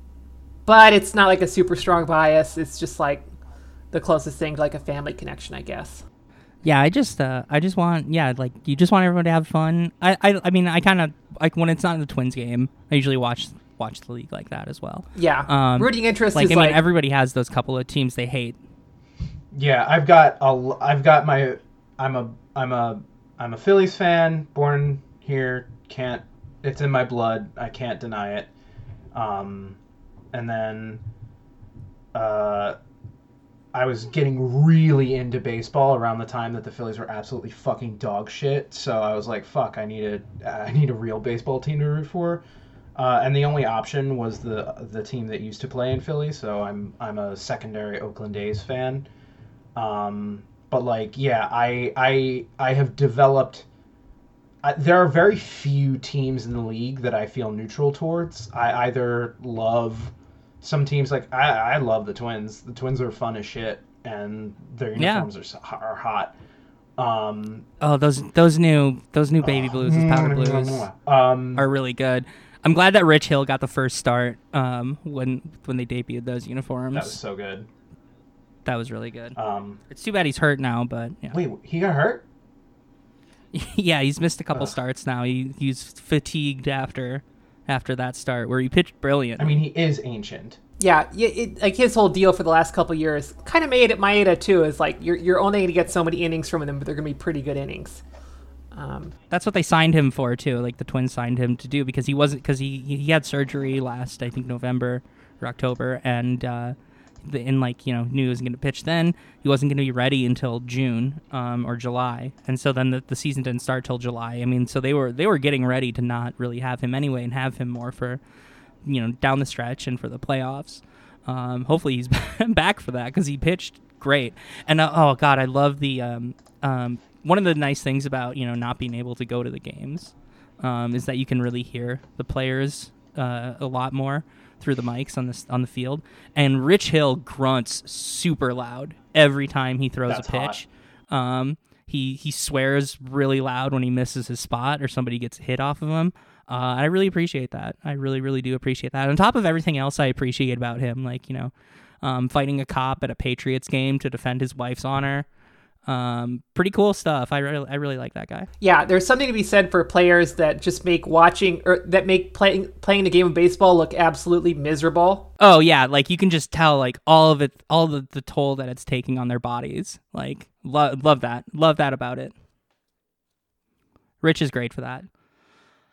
but it's not like a super strong bias. It's just like the closest thing to like a family connection, I guess. Yeah, I just uh, I just want yeah like you just want everyone to have fun. I I, I mean I kind of like when it's not the Twins game, I usually watch watch the league like that as well. Yeah, Um, rooting interest Like is I mean like everybody has those couple of teams they hate. Yeah, I've got a, l- I've got my, I'm a, I'm a, I'm a Phillies fan, born here. Can't, it's in my blood. I can't deny it. Um, and then, uh, I was getting really into baseball around the time that the Phillies were absolutely fucking dog shit. So I was like, fuck, I need a, I need a real baseball team to root for. Uh, and the only option was the the team that used to play in Philly, so I'm I'm a secondary Oakland A's fan. Um, but like, yeah, I I I have developed. I, there are very few teams in the league that I feel neutral towards. I either love some teams like I, I love the Twins. The Twins are fun as shit, and their uniforms yeah. are are hot. Um, oh, those those new those new baby blues, those powder blues, um, are really good. I'm glad that Rich Hill got the first start um, when when they debuted those uniforms. That was so good. That was really good. Um, it's too bad he's hurt now, but yeah. wait, he got hurt? yeah, he's missed a couple Ugh. starts now. He he's fatigued after after that start where he pitched brilliant. I mean, he is ancient. Yeah, it, like his whole deal for the last couple years kind of made it Maeda too. Is like you're you're only going to get so many innings from them, but they're going to be pretty good innings. Um, That's what they signed him for too. Like the Twins signed him to do because he wasn't because he he had surgery last I think November or October and uh, the, in like you know knew he wasn't going to pitch then. He wasn't going to be ready until June um, or July, and so then the, the season didn't start till July. I mean, so they were they were getting ready to not really have him anyway and have him more for you know down the stretch and for the playoffs. Um, hopefully he's back for that because he pitched great. And uh, oh god, I love the um, um, one of the nice things about you know not being able to go to the games um, is that you can really hear the players uh, a lot more through the mics on the on the field. And Rich Hill grunts super loud every time he throws That's a pitch. Um, he he swears really loud when he misses his spot or somebody gets hit off of him. Uh, I really appreciate that. I really really do appreciate that. On top of everything else, I appreciate about him, like you know, um, fighting a cop at a Patriots game to defend his wife's honor. Um, pretty cool stuff. I really, I really like that guy. Yeah, there's something to be said for players that just make watching or that make playing playing the game of baseball look absolutely miserable. Oh yeah, like you can just tell like all of it, all the the toll that it's taking on their bodies. Like lo- love that, love that about it. Rich is great for that.